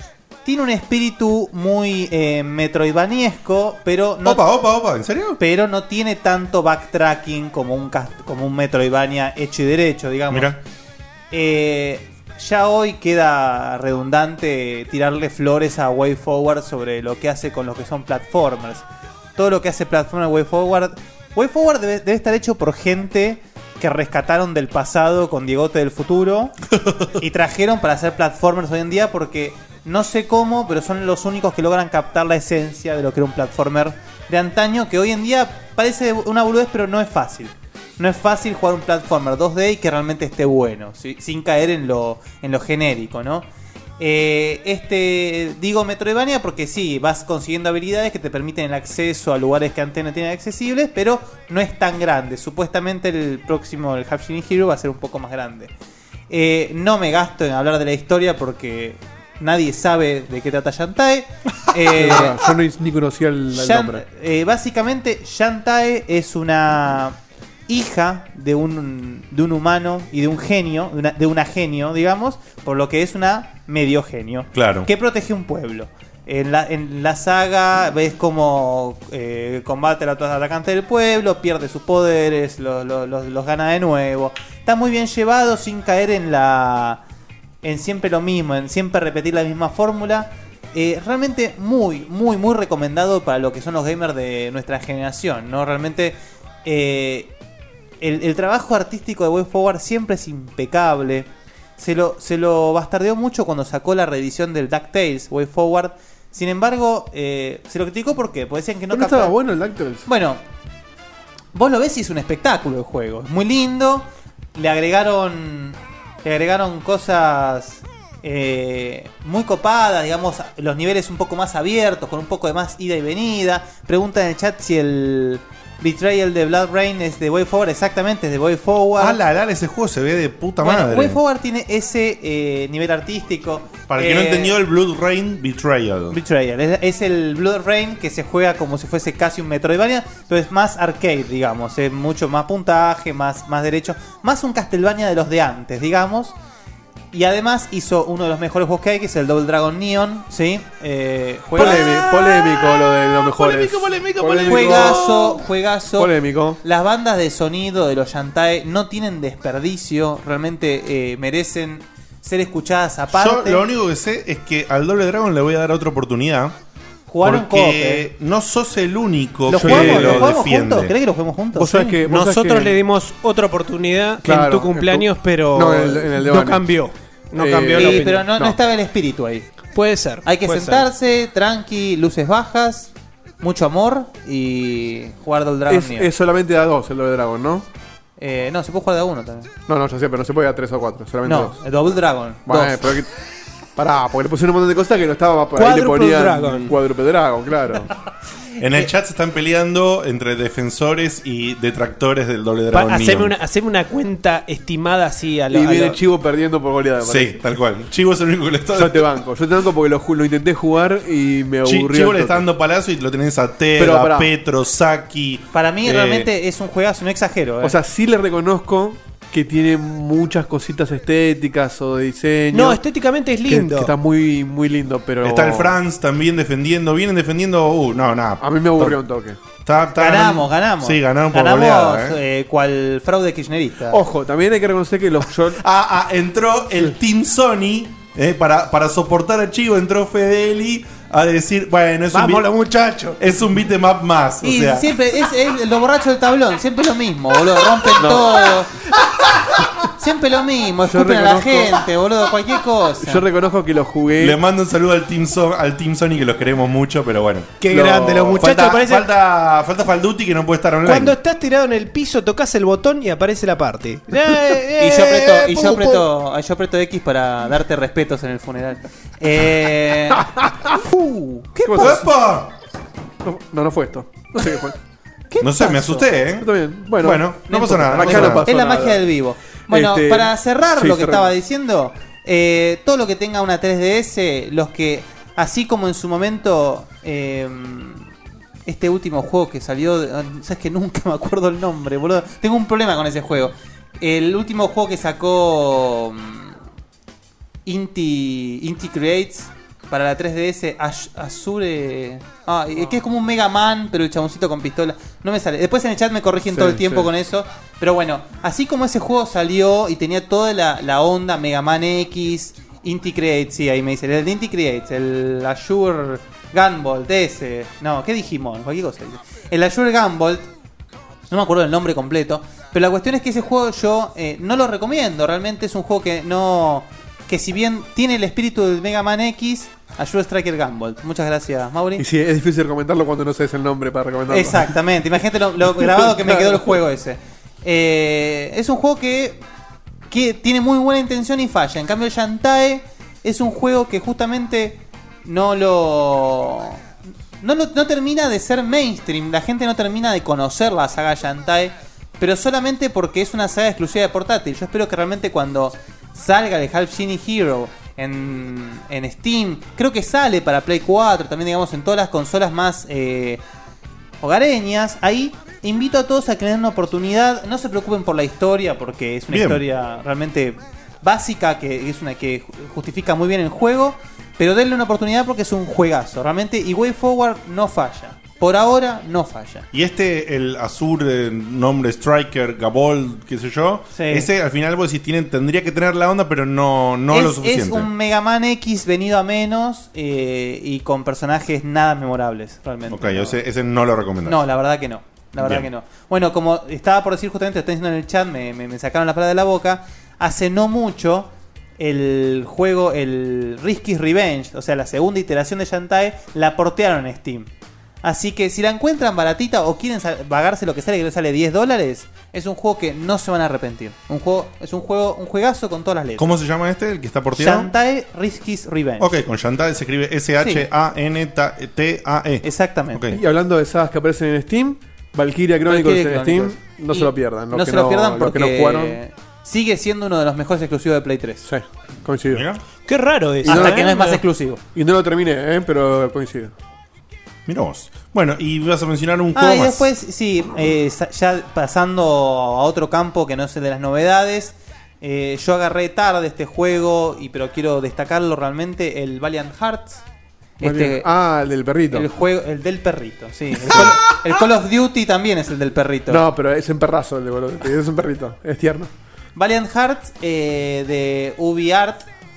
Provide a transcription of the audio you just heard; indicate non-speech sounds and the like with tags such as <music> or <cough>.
tiene un espíritu muy eh, metroidvaniesco, pero no, Opa, opa, opa, ¿en serio? pero no tiene tanto backtracking como un, como un Metroidvania hecho y derecho, digamos. Mira. Eh, ya hoy queda redundante tirarle flores a Way Forward sobre lo que hace con lo que son platformers. Todo lo que hace Platformer Way Forward. Way Forward debe, debe estar hecho por gente que rescataron del pasado con Diegote del futuro <laughs> y trajeron para hacer platformers hoy en día porque no sé cómo, pero son los únicos que logran captar la esencia de lo que era un platformer de antaño que hoy en día parece una boludez pero no es fácil. No es fácil jugar un platformer 2D y que realmente esté bueno, ¿sí? sin caer en lo, en lo genérico, ¿no? Eh, este, digo Metroidvania porque sí, vas consiguiendo habilidades que te permiten el acceso a lugares que antes no tenían accesibles, pero no es tan grande. Supuestamente el próximo, el Half Hero, va a ser un poco más grande. Eh, no me gasto en hablar de la historia porque nadie sabe de qué trata Shantae. <laughs> Eh, Yo no, ni conocía el, nombre. eh, básicamente, Shantae es una hija de un, de un humano y de un genio, de una, de una genio, digamos, por lo que es una medio genio. Claro. Que protege un pueblo. En la, en la saga ves cómo eh, combate a los atacantes del pueblo, pierde sus poderes, los, los- los- los gana de nuevo. Está muy bien llevado sin caer en la en siempre lo mismo, en siempre repetir la misma fórmula. Eh, realmente muy, muy, muy recomendado para lo que son los gamers de nuestra generación, ¿no? Realmente eh, el, el trabajo artístico de Way Forward siempre es impecable. Se lo, se lo bastardeó mucho cuando sacó la reedición del DuckTales, Way Forward. Sin embargo, eh, se lo criticó ¿por qué? Porque decían que no ¿No capta- estaba bueno el DuckTales? bueno, vos lo ves y es un espectáculo el juego. Es muy lindo. Le agregaron. Le agregaron cosas eh, muy copadas, digamos, los niveles un poco más abiertos, con un poco de más ida y venida. Pregunta en el chat si el Betrayal de Blood Rain es de Way Forward. Exactamente, es de Way Forward. Ah, la, la, ese juego se ve de puta Bueno, madre. Way Forward tiene ese eh, nivel artístico. Para el que no Eh, entendió, el Blood Rain Betrayal. Betrayal. Es, es el Blood Rain que se juega como si fuese casi un Metroidvania, pero es más arcade, digamos. Es mucho más puntaje, más, más derecho. Más un Castlevania de los de antes, digamos. Y además hizo uno de los mejores juegos que hay, que es el Double Dragon Neon. ¿sí? Eh, juega- Polémico, polémico lo de los mejores. Polémico, polémico, Polémico. Juegazo, juegazo. Polémico. Las bandas de sonido de los Yantae no tienen desperdicio. Realmente eh, merecen ser escuchadas Yo aparte. lo único que sé es que al Doble Dragon le voy a dar otra oportunidad. Jugaron porque eh. no sos el único ¿Lo que jugamos, lo ¿lo jugamos defiende. juntos? ¿Querés que lo juguemos juntos? Vos sabés Sí. que- vos sabés Nosotros que- le dimos otra oportunidad Claro, en tu en tu- cumpleaños, pero No, en el- en el de no Vane. cambió. No cambió la Sí, opinión. pero no, no No. estaba el espíritu ahí. Puede ser. Hay que puede ser. sentarse, tranqui, luces bajas, mucho amor y jugar Double Dragon Es, es solamente a dos el Doble Dragon, ¿no? Eh, no, se puede jugar de a uno también. No, no, yo sé, pero no se puede a tres o cuatro, solamente No, dos. el Double Dragon. Bueno, dos. pero que- Pará, porque le pusieron un montón de cosas que no estaba por ahí le ponían Dragon. Cuádruple Dragon, claro. <laughs> En el chat se están peleando entre defensores y detractores del Doble Pa- Dragon haceme, Neon. una, haceme una cuenta estimada así a lo, y a viene lo- Chivo perdiendo por goleada. me Sí, parece. tal cual. Chivo es el único que le está Yo te banco, yo te banco porque lo, ju- lo intenté jugar y me Chi- aburrió. Chivo le está dando palazo y lo tenés a Pero, Ted, a pará. Petro, Saki. Para mí eh, realmente es un juegazo, no exagero. eh. O sea, sí le reconozco que tiene muchas cositas estéticas o de diseño. No, estéticamente es lindo. Que, está muy, muy lindo, pero. Está el Franz también defendiendo. Vienen defendiendo. Uh, no, nada. A mí me aburrió un toque. Está- está ganamos, ganamos. Sí, ganaron por ganamos goleada. ¿eh? eh, cual fraude kirchnerista. Ojo, también hay que reconocer que los <laughs> Ah, ah, entró el Team Sony. eh, para, para soportar a Chivo entró Fedeli a decir, bueno, es un, Vamos, beat- los muchachos. es un beatmap más. O y sea, siempre es, es los borrachos del tablón, siempre lo mismo, boludo. Rompen todo. Siempre lo mismo, escupen a la reconozco- gente, boludo, cualquier cosa. Yo reconozco que lo jugué. Le mando un saludo al Team, Son- al team Sony que los queremos mucho, pero bueno. Qué Lo- grande, los muchachos Falta, parece- falta, falta Falduti que no puede estar online. Cuando estás tirado en el piso, tocas el botón y aparece la parte. <laughs> Y yo aprieto, y yo Pum, aprieto, yo aprieto X para darte respetos en el funeral. Eh, uh, <laughs> ¿Qué. ¡Epa! No, no, no fue esto. No sé qué fue. ¿Qué No sé, me pasó? asusté, ¿eh? Está bien. Bueno, Bueno, no, pasó nada. no Acá pasó no nada. pasó. Es la magia del vivo. Bueno, Este, para cerrar sí, lo que cerremos. estaba diciendo, eh, todo lo que tenga una 3DS, los que, así como en su momento, eh, este último juego que salió, de- sabes que <laughs> nunca me acuerdo el nombre, boludo. Tengo un problema con ese juego. El último juego que sacó mm, Inti, Inti Creates para la 3DS, Ash- Azure. Ah, eh, que es como un Mega Man, pero el chaboncito con pistola. No me sale. Después en el chat me corrigen Sí, todo el tiempo sí. con eso. Pero bueno, así como ese juego salió y tenía toda la, la onda Mega Man X, Inti Creates, sí, ahí me dice. El de Inti Creates, el Azure Gunbolt, ese. No, ¿qué dijimos? Cualquier cosa. El Azure Gunbolt no me acuerdo el nombre completo. Pero la cuestión es que ese juego yo eh, no lo recomiendo. Realmente es un juego que no. Que si bien tiene el espíritu del Mega Man X, Azure Striker Gunbolt. Muchas gracias, Mauri. Y sí, es difícil comentarlo cuando no sabes el nombre para recomendarlo. Exactamente, imagínate lo, lo grabado que me quedó el juego ese. Eh, es un juego que, que tiene muy buena intención y falla. En cambio, Shantae es un juego que justamente no lo. No, lo- no termina de ser mainstream. La gente no termina de conocer la saga Shantae. Pero solamente porque es una saga exclusiva de portátil. Yo espero que realmente cuando salga el Half Genie Hero en, en Steam, creo que sale para Play 4, también digamos en todas las consolas más eh, hogareñas. Ahí invito a todos a que le den una oportunidad. No se preocupen por la historia, porque es una Bien. historia realmente básica, que es una que ju- justifica muy bien el juego. Pero denle una oportunidad porque es un juegazo. Realmente, y Way Forward no falla. Por ahora no falla. Y este, el Azur, eh, nombre Striker, Gabold, qué sé yo, Sí. ese al final vos decís, tienen, tendría que tener la onda, pero no, no es, lo es suficiente. un Mega Man X venido a menos eh, y con personajes nada memorables, realmente. Ok, ese, ese no lo recomendás. No, la verdad que no. La verdad Bien. que no. Bueno, como estaba por decir justamente, lo están diciendo en el chat, me, me- me sacaron la palabra de la boca. Hace no mucho, el juego, el Risky's Revenge, o sea, la segunda iteración de Shantae, la portearon en Steam. Así que si la encuentran baratita o quieren pagarse lo que sale, que le sale 10 dólares, es un juego que no se van a arrepentir. Un juego, es un juego, un juegazo con todas las letras. ¿Cómo se llama este, el que está porteado? Shantae Risky's Revenge. Ok, con Shantae se escribe S-H-A-N-T-A-E. Exactamente. Y hablando de sagas que aparecen en Steam, Valkyria Chronicles Valkyria en Steam, no Y se lo pierdan. Los no que se lo pierdan porque que no jugaron, sigue siendo uno de los mejores exclusivos de Play 3. sí, coincido. Mira, Qué raro eso. Hasta ¿eh? que no es más exclusivo. Y no lo terminé, ¿eh? pero coincido. Mira vos. Bueno, y vas a mencionar un juego Ah, y más. después, sí, eh, ya pasando a otro campo que no es el de las novedades. eh, yo agarré tarde este juego, y pero quiero destacarlo realmente, el Valiant Hearts. Este, ah, el del perrito. el juego, el del perrito, sí. El Call, el Call of Duty también es el del perrito. No, pero es en perrazo el de Call of Duty, Es un perrito, es tierno. Valiant Hearts eh, de UbiArt,